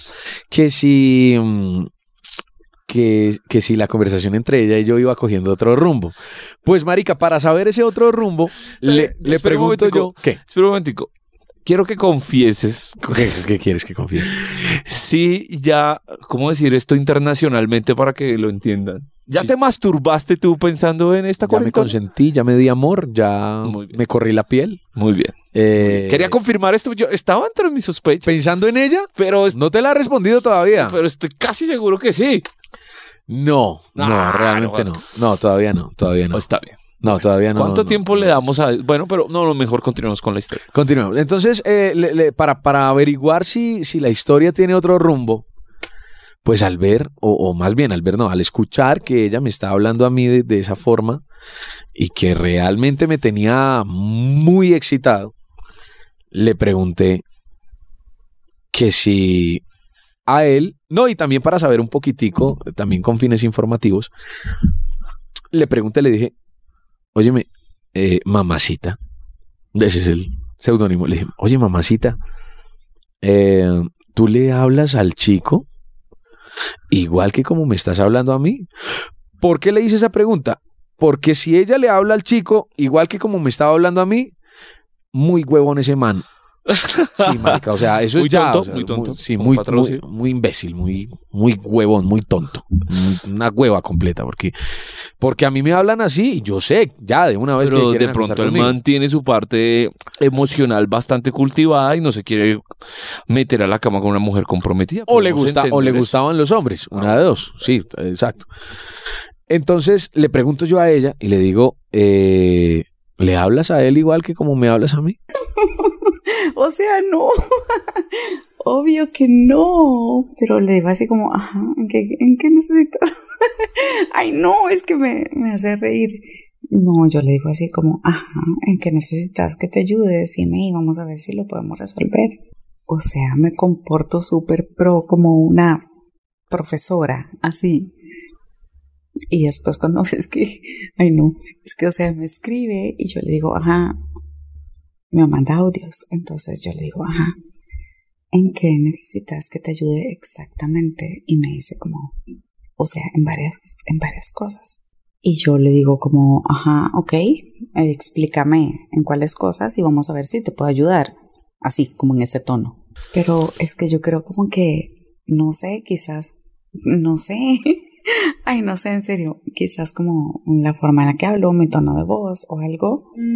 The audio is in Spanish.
que si, mm, que, que si la conversación entre ella y yo iba cogiendo otro rumbo. Pues, Marica, para saber ese otro rumbo, le, espera le un pregunto yo. momentico. ¿Qué? Espera un momentico. Quiero que confieses ¿Qué, qué quieres que confíe? si ya, ¿cómo decir esto internacionalmente para que lo entiendan? ¿Ya Sí. te masturbaste tú pensando en esta Ya me cuarentena? consentí, ya me di amor, ya Muy bien. me corrí la piel. Muy bien. Eh, Quería confirmar esto. Yo estaba entre mis sospechas, pensando en ella, Pues, pero, es- no te la ha respondido todavía. pero estoy casi seguro que sí. No, no, Ah, realmente no no. No, todavía no, todavía no. Oh, está bien. No, todavía no. ¿Cuánto no, tiempo no. le damos a...? Bueno, pero no, lo mejor continuamos con la historia. Continuemos. Entonces, eh, le- le- para, para averiguar si, si la historia tiene otro rumbo, pues al ver, o, o más bien al ver, no, al escuchar que ella me está hablando a mí de, de esa forma y que realmente me tenía muy excitado, le pregunté que si a él, no, y también para saber un poquitico, también con fines informativos, le pregunté, le dije, óyeme, eh, mamacita, ese es el seudónimo, le dije, oye, mamacita, eh, tú le hablas al chico igual que como me estás hablando a mí. ¿Por qué le hice esa pregunta? Porque si ella le habla al chico igual que como me estaba hablando a mí, muy huevón ese man. Sí, marica, o sea, eso Muy es ya, tonto, o sea, muy tonto, sí, como muy, para muy, traducir. muy imbécil, muy, muy huevón, muy tonto. Una hueva completa, porque, porque a mí me hablan así y yo sé ya de una vez que Pero quieren de pronto acostar el conmigo. man tiene su parte emocional bastante cultivada y no se quiere meter a la cama con una mujer comprometida. pues O le, Podemos gusta, o le entender eso. gustaban los hombres, Ah. una de dos, sí, exacto. Entonces le pregunto yo a ella y le digo, eh, ¿le hablas a él igual que como me hablas a mí? O sea, no. Obvio que no. Pero le digo así como, ajá, ¿en qué, en qué necesito? Ay, no, es que me, me hace reír. No, yo le digo así como, ajá, ¿en qué necesitas que te ayude? Decime y vamos a ver si lo podemos resolver. O sea, me comporto súper pro como una profesora, así. Y después cuando ves que, ay no, es que, o sea, me escribe y yo le digo, ajá, me manda audios. Entonces yo le digo, ajá, en qué necesitas que te ayude exactamente y me dice como, o sea, en varias, en varias cosas. Y yo le digo como, ajá, ok, eh, explícame en cuáles cosas y vamos a ver si te puedo ayudar. Así, como en ese tono. Pero es que yo creo como que, no sé, quizás, no sé. Ay, no sé, en serio. Quizás como la forma en la que hablo, mi tono de voz o algo,